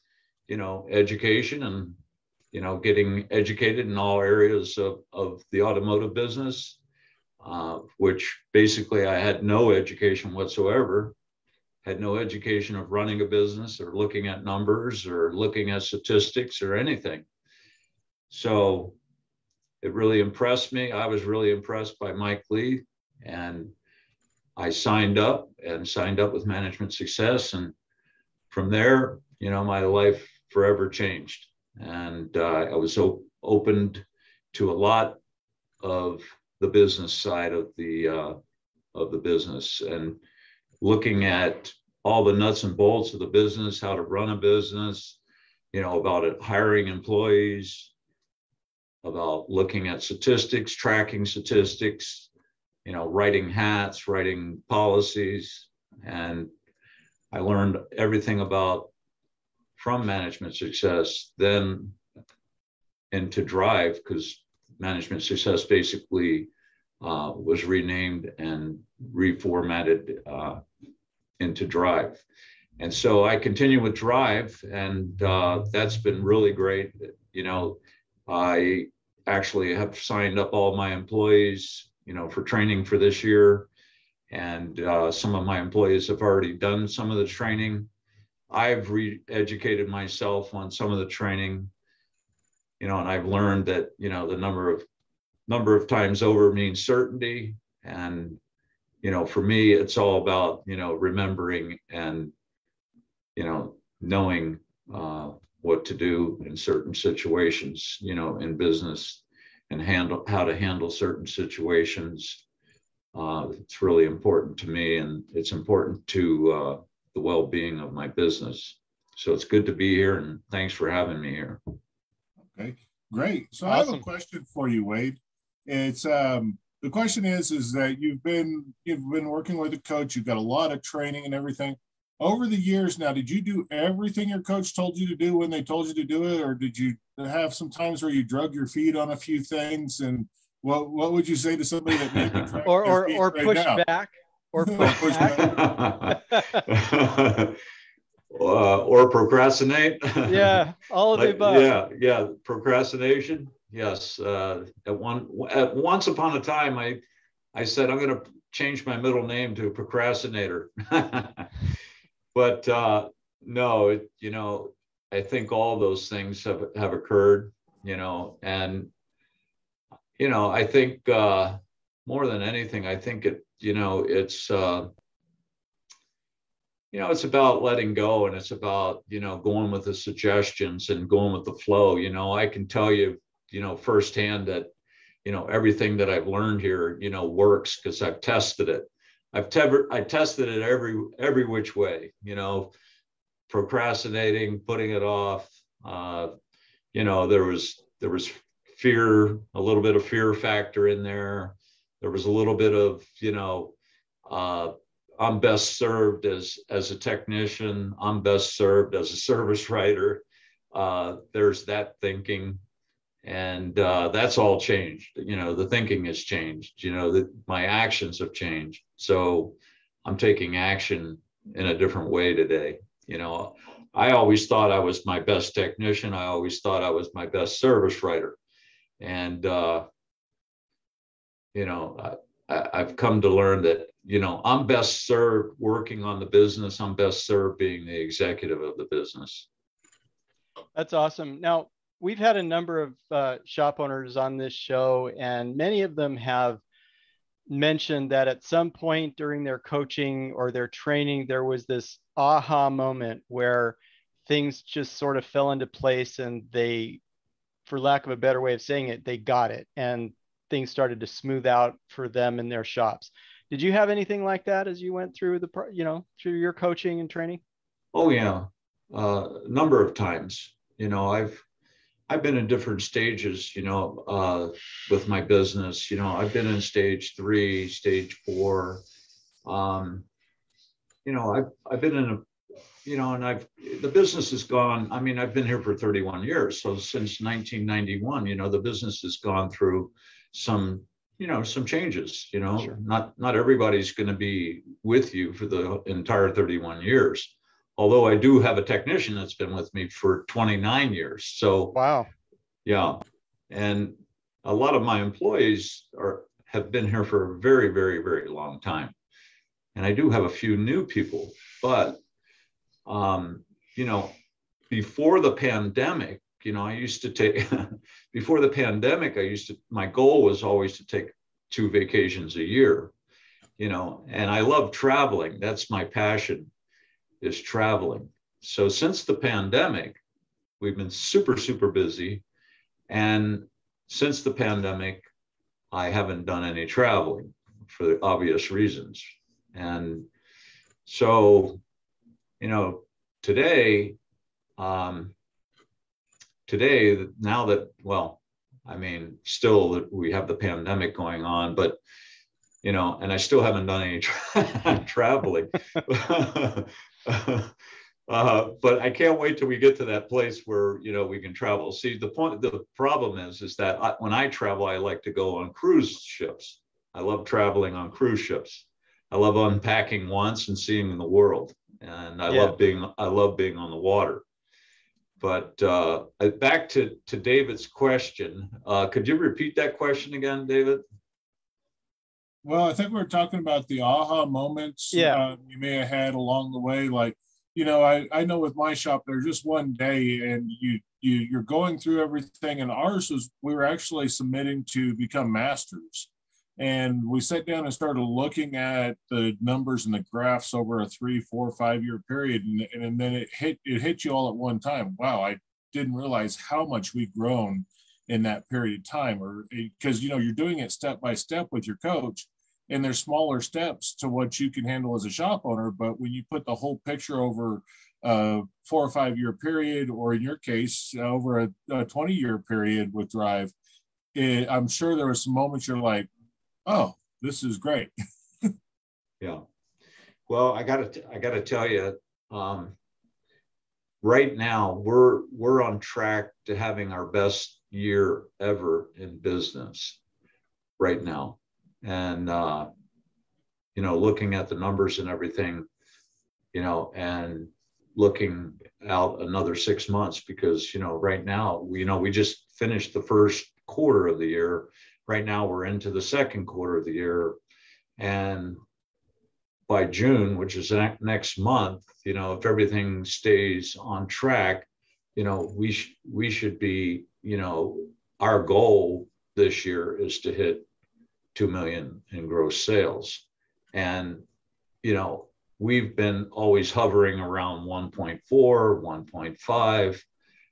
you know, education and, you know, getting educated in all areas of, of the automotive business, uh, which basically I had no education whatsoever, had no education of running a business or looking at numbers or looking at statistics or anything. So it really impressed me. I was really impressed by Mike Lee and I signed up and signed up with Management Success. And from there, you know, my life forever changed. And uh, I was op- opened to a lot of the business side of the uh, of the business and looking at all the nuts and bolts of the business, how to run a business, you know, about it, hiring employees, about looking at statistics, tracking statistics, you know, writing hats, writing policies. And I learned everything about from management success, then into drive, because management success basically uh, was renamed and reformatted uh, into drive. And so I continue with drive, and uh, that's been really great. You know, I actually have signed up all my employees you know, for training for this year. And uh, some of my employees have already done some of the training. I've re-educated myself on some of the training, you know, and I've learned that, you know, the number of number of times over means certainty. And, you know, for me, it's all about, you know, remembering and, you know, knowing uh, what to do in certain situations, you know, in business and handle how to handle certain situations. Uh, it's really important to me, and it's important to uh, the well-being of my business. So it's good to be here, and thanks for having me here. Okay, great. So awesome. I have a question for you, Wade. It's um, the question is is that you've been you've been working with a coach, you've got a lot of training and everything over the years now did you do everything your coach told you to do when they told you to do it or did you have some times where you drug your feet on a few things and what what would you say to somebody that maybe or or, or right push now? back or uh, or procrastinate. Yeah all of the above. yeah yeah procrastination yes uh, at one at once upon a time i i said i'm going to change my middle name to procrastinator. But uh, no, it, you know, I think all those things have have occurred, you know, and you know, I think uh, more than anything, I think it, you know, it's uh, you know, it's about letting go and it's about, you know, going with the suggestions and going with the flow. You know, I can tell you, you know, firsthand that, you know, everything that I've learned here, you know, works because I've tested it. I've te- I tested it every every which way, you know, procrastinating, putting it off. Uh, you know, there was there was fear, a little bit of fear factor in there. There was a little bit of, you know, uh, I'm best served as as a technician. I'm best served as a service writer. Uh, there's that thinking. And uh, that's all changed. You know the thinking has changed. You know that my actions have changed. So i'm taking action in a different way today. You know i always thought i was my best technician. I always thought i was my best service writer. And uh, you know I, i've come to learn that you know i'm best served working on the business. I'm best served being the executive of the business. That's awesome. Now we've had a number of uh, shop owners on this show, and many of them have mentioned that at some point during their coaching or their training, there was this aha moment where things just sort of fell into place and they, for lack of a better way of saying it, they got it. And things started to smooth out for them in their shops. Did you have anything like that as you went through the, you know, through your coaching and training? Oh yeah, uh, a number of times. You know, I've I've been in different stages. You know, uh, with my business. You know, I've been in stage three, stage four. Um, you know, I've I've been in a you know, and I've the business has gone. I mean, I've been here for 31 years, so since 1991, you know, the business has gone through some, you know, some changes. You know, sure. not not everybody's going to be with you for the entire 31 years. Although I do have a technician that's been with me for 29 years. So wow, yeah, and a lot of my employees are have been here for a very, very, very long time, and I do have a few new people, but um, you know, before the pandemic, you know, I used to take, before the pandemic, I used to, my goal was always to take two vacations a year, you know, and I love traveling. That's my passion is traveling. So since the pandemic, we've been super, super busy. And since the pandemic, I haven't done any traveling for the obvious reasons. And so you know, today, um, today, now that, well, I mean, still we have the pandemic going on, but you know, and I still haven't done any tra- traveling. uh, but I can't wait till we get to that place where you know we can travel. See, the point, the problem is, is that I, when I travel, I like to go on cruise ships. I love traveling on cruise ships. I love unpacking once and seeing the world and I yeah. love being I love being on the water. But uh, back to to David's question, uh, could you repeat that question again, David? Well, I think we are talking about the aha moments yeah. uh, you may have had along the way. Like, you know, I, I know with my shop, there's just one day and you, you, you're going through everything. And ours was, we were actually submitting to become masters and we sat down and started looking at the numbers and the graphs over a three four five year period and, and then it hit it hit you all at one time. Wow i didn't realize how much we've grown in that period of time or eh, because you know you're doing it step by step with your coach and there's smaller steps to what you can handle as a shop owner but when you put the whole picture over a four or five year period or in your case over a, a 20 year period with drive it, i'm sure there were some moments you're like oh, this is great. yeah. Well, I got to I got to tell you, um, right now we're we're on track to having our best year ever in business right now, and uh, you know, looking at the numbers and everything, you know, and looking out another six months because you know right now you know we just finished the first quarter of the year right now we're into the second quarter of the year and by june which is next month you know if everything stays on track you know we sh- we should be you know our goal this year is to hit 2 million in gross sales. And you know we've been always hovering around 1.4 1.5